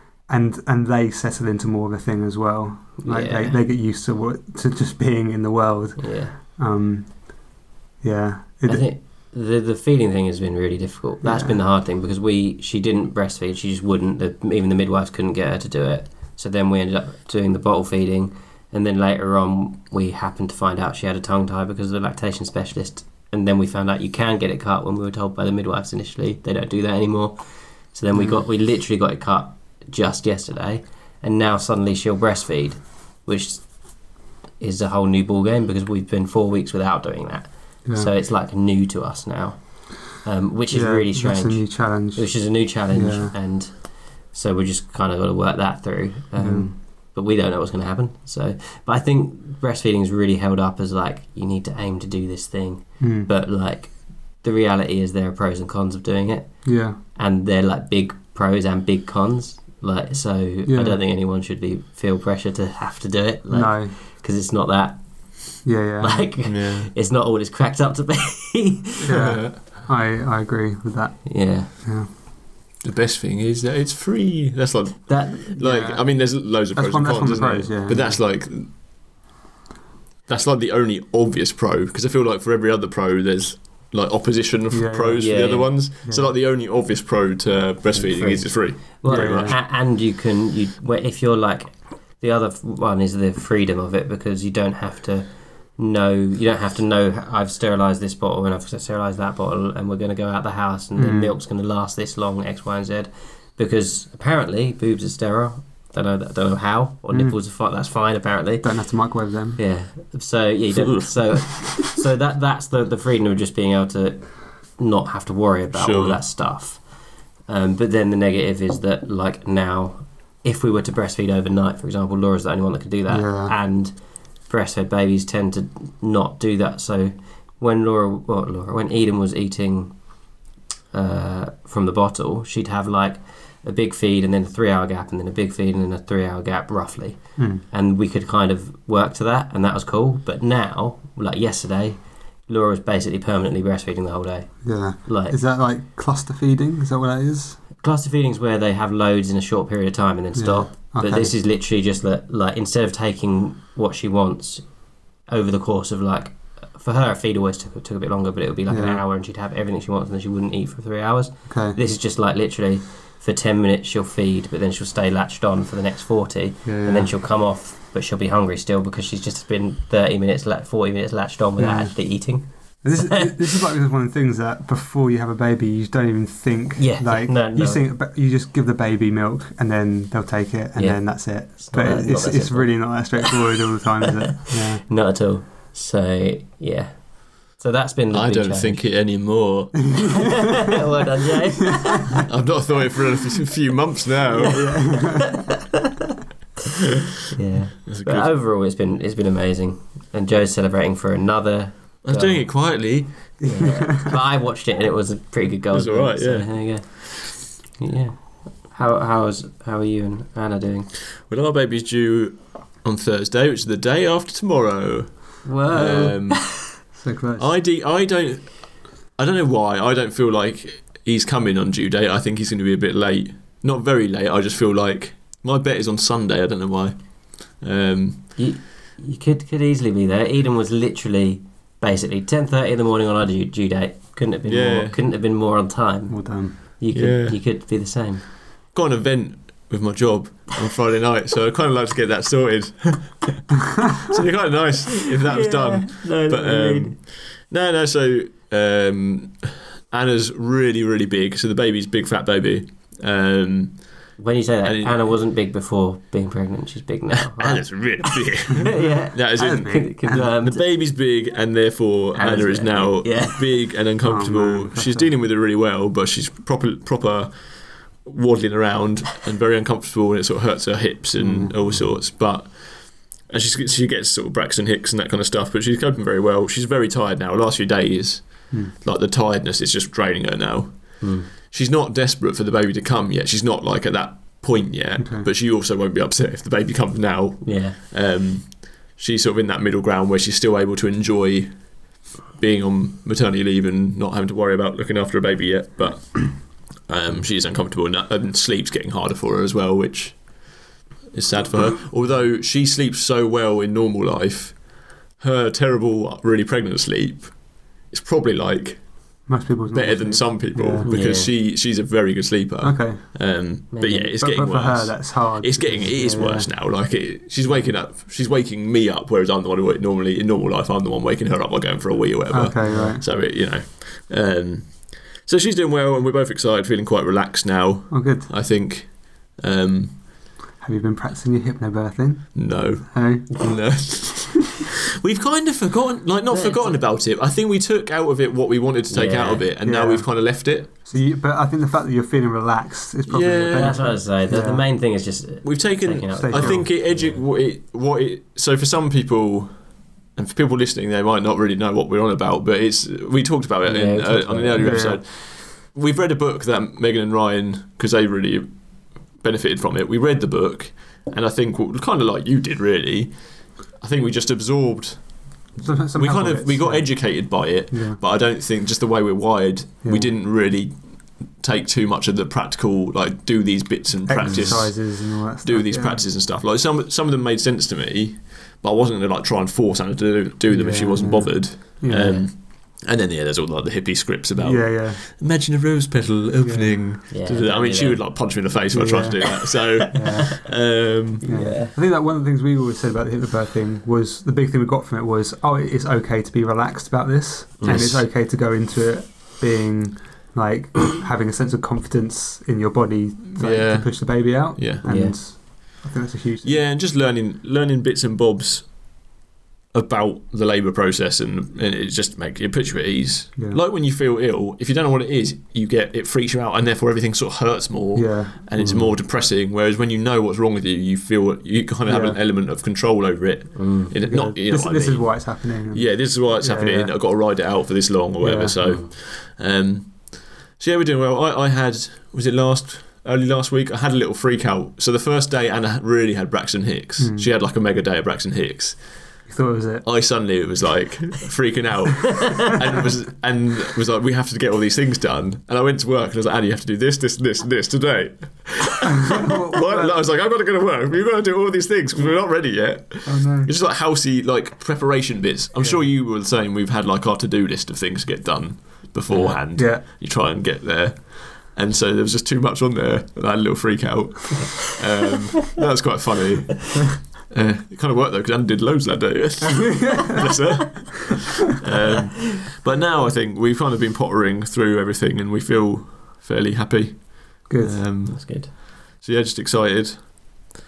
And, and they settle into more of a thing as well. Like yeah. they, they get used to what to just being in the world. yeah Um, yeah, i It- think the the feeding thing has been really difficult That's Yeah. been the hard thing because we she didn't breastfeed she just wouldn't the, even the midwives couldn't get her to do it so then we ended up doing the bottle feeding and then later on we happened to find out she had a tongue tie because of the lactation specialist and then we found out you can get it cut when we were told by the midwives initially they don't do that anymore so Mm. then we got we literally got it cut just yesterday and now suddenly she'll breastfeed which is a whole new ball game because we've been four weeks without doing that yeah. so it's like new to us now, um, which is Yeah, really That's a strange. new challenge. Which is a new challenge, Yeah. and so we just kind of got to work that through. Um, But we don't know what's going to happen. So, but I think breastfeeding is really held up as like you need to aim to do this thing, Mm. but like the reality is there are pros and cons of doing it, yeah, and they're like big pros and big cons. Like so, Yeah. I don't think anyone should be feel pressure to have to do it, like no, because it's not that. yeah, yeah. Like yeah. it's not all it's cracked up to be. Yeah. I I agree with that. yeah. Yeah, The best thing is that it's free. That's like That like Yeah. I mean, there's loads of That's pros and one- that's cons, one of the isn't pros, it? yeah. But that's like that's like the only obvious pro because I feel like for every other pro, there's like opposition of Yeah, yeah. pros for Yeah, the other yeah. ones. yeah. So like the only obvious pro to breastfeeding Free. is it's free. Well, Very much. a- and you can you well, if you're like the other f- one is the freedom of it because you don't have to know you don't have to know I've sterilized this bottle and I've sterilized that bottle and we're going to go out the house and the Mm. milk's going to last this long X Y and Z because apparently boobs are sterile. Don't know that. Don't know how or Mm. nipples are fine. That's fine apparently. don't have to microwave them. Yeah. So yeah, you don't, so so that that's the the freedom of just being able to not have to worry about all Sure. that stuff. Um, but then the negative is that like now, if we were to breastfeed overnight, for example, Laura's the only one that can do that, Yeah. and breastfed babies tend to not do that. So when Laura, well, Laura, when Eden was eating uh, from the bottle, she'd have like a big feed and then a three hour gap and then a big feed and then a three hour gap roughly Mm. and we could kind of work to that and that was cool but now like yesterday Laura was basically permanently breastfeeding the whole day Yeah. like Is that like cluster feeding? Is that what that is? cluster feedings where they have loads in a short period of time and then Yeah. stop Okay. But this is literally just that, like, instead of taking what she wants over the course of like, for her, a feed always took, took a bit longer, but it would be like an Yeah. hour and she'd have everything she wants and then she wouldn't eat for three hours. okay. This is just like literally for 10 minutes she'll feed, but then she'll stay latched on for the next 40 Yeah, and then yeah. she'll come off, but she'll be hungry still because she's just been 30 minutes, la- 40 minutes latched on without Yeah. actually eating. This is, this is like one of the things that before you have a baby, you don't even think. Yeah, Like no, no. you think, but you just give the baby milk and then they'll take it and Yeah. then that's it. It's not But that- not it's that it's simple. really not that straightforward all the time, is it? Yeah. Not at all. So, yeah. So that's been the I big don't change. think it anymore. well done, Jay. I've not thought it for a f- few months now. yeah. That's But good. overall, it's been it's been amazing, and Joe's celebrating for another. I was doing it uh, quietly. but I watched it, and it was a pretty good goal. It was all right, so yeah. there you go. Yeah. How how's how are you and Anna doing? Well, our baby's due on Thursday, which is the day after tomorrow. Whoa. Um, So close. I, d- I don't. I don't know why. I don't feel like he's coming on due date. I think he's going to be a bit late. Not very late. I just feel like my bet is on Sunday. I don't know why. Um, you you could could easily be there. Eden was literally basically ten thirty in the morning on our due, due date. Couldn't have been more, Yeah. couldn't have been more on time. well done. You could Yeah. you could be the same. got an event with my job on Friday night, so I kind of like to get that sorted. so it'd be quite nice if that was done. No, But um, no, no. So um, Anna's really, really big. So the baby's big, fat baby. Um, when you say that, and it- Anna wasn't big before being pregnant. She's big now. right? Anna's really big. yeah. that is in, Anna's Con- confirmed. The baby's big, and therefore Anna's Anna is big. now Yeah. big and uncomfortable. Oh, man. she's dealing with it really well, but she's proper proper waddling around and very uncomfortable, and it sort of hurts her hips and Mm. all sorts. But and she's, she gets sort of Braxton Hicks and that kind of stuff, but she's coping very well. She's very tired now. Last few days, Hmm. like the tiredness is just draining her now. Mm. She's not desperate for the baby to come yet. She's not like at that point yet, Okay. but she also won't be upset if the baby comes now Yeah. um, she's sort of in that middle ground where she's still able to enjoy being on maternity leave and not having to worry about looking after a baby yet. But um, she is uncomfortable and, that, and sleep's getting harder for her as well, which is sad for her. Although she sleeps so well in normal life, her terrible, really pregnant sleep is probably like Most people's not better than asleep. some people Yeah. because Yeah. she she's a very good sleeper. Okay. Um, but Maybe. yeah, it's but, getting but for worse her, that's hard. it's getting it is Yeah. worse now. Like it, she's waking up, she's waking me up, whereas I'm the one who normally in normal life I'm the one waking her up by going for a wee or whatever. Okay, right. So it, you know, um, so she's doing well, and we're both excited, feeling quite relaxed now. Oh, good. I think. Um, Have you been practicing your hypnobirthing? no, No. no. We've kind of forgotten, like not Yeah, forgotten it's- about it. I think we took out of it what we wanted to take Yeah. out of it, and now Yeah. we've kind of left it. So, you, but I think the fact that you're feeling relaxed is probably Yeah. the That's what I benefit. was saying. The, the Yeah. main thing is just We've taken taking out. Stay I Sure. think it, edu- Yeah. what it what it so for some people and for people listening they might not really know what we're on about but it's we talked about it Yeah, in, we uh, talked on an about it. earlier Yeah. episode we've read a book that Megan and Ryan because they really benefited from it we read the book and I think kind of like you did really I think we just absorbed Some- some we kind helpful of we bits, got yeah. educated by it Yeah. but I don't think just the way we're wired Yeah. we didn't really take too much of the practical like do these bits and practice Exercises and all that do stuff, these yeah. practices and stuff. Like some some of them made sense to me, but I wasn't going to like try and force Anna to do, do them if she Yeah, wasn't yeah. bothered. Yeah. Um, and then yeah, there's all like the hippie scripts about yeah, yeah. imagine a rose petal opening. Yeah, I mean, she would like punch me in the face when I tried to do that. So yeah. um, Yeah. I think that one of the things we always said about the hypnobirth thing was the big thing we got from it was, oh, it's okay to be relaxed about this, and Yes. it's okay to go into it being like having a sense of confidence in your body to, like, Yeah. to push the baby out. yeah, And Yeah. I think that's a huge. yeah, and just learning learning bits and bobs about the labour process, and, and it just makes it puts you at ease. Yeah. Like when you feel ill, if you don't know what it is, you get it freaks you out, and therefore everything sort of hurts more. yeah. and it's Mm. more Hmm. depressing. Whereas when you know what's wrong with you, you feel you kind of have an Yeah. element of control over it. Mm. In it Not you know this what I this is mean. why it's happening. and- Yeah, this is why it's Yeah, happening. yeah. I've got to ride it out for this long or whatever. Yeah. So, um, so yeah, we're doing well. I, I had was it last early last week, I had a little freak out. So the first day, Anna really had Braxton Hicks. Mm. She had like a mega day of Braxton Hicks. You thought it was it. I suddenly was like freaking out and was and was like, we have to get all these things done. And I went to work and I was like, Anna, you have to do this, this, this, this today. What? And I was like, I'm not going to work. We've got to do all these things because we're not ready yet. Oh no. It's just like housey like preparation bits. I'm sure you were saying we've had like our to do list of things to get done beforehand. Yeah. You try and get there. And so there was just too much on there, and I had a little freak out. Um, that was quite funny. Uh, it kind of worked though, because Anne did loads that day. Bless her. Um, but now I think we've kind of been pottering through everything, and we feel fairly happy. Good. Um, Mm, That's good. so yeah, just excited.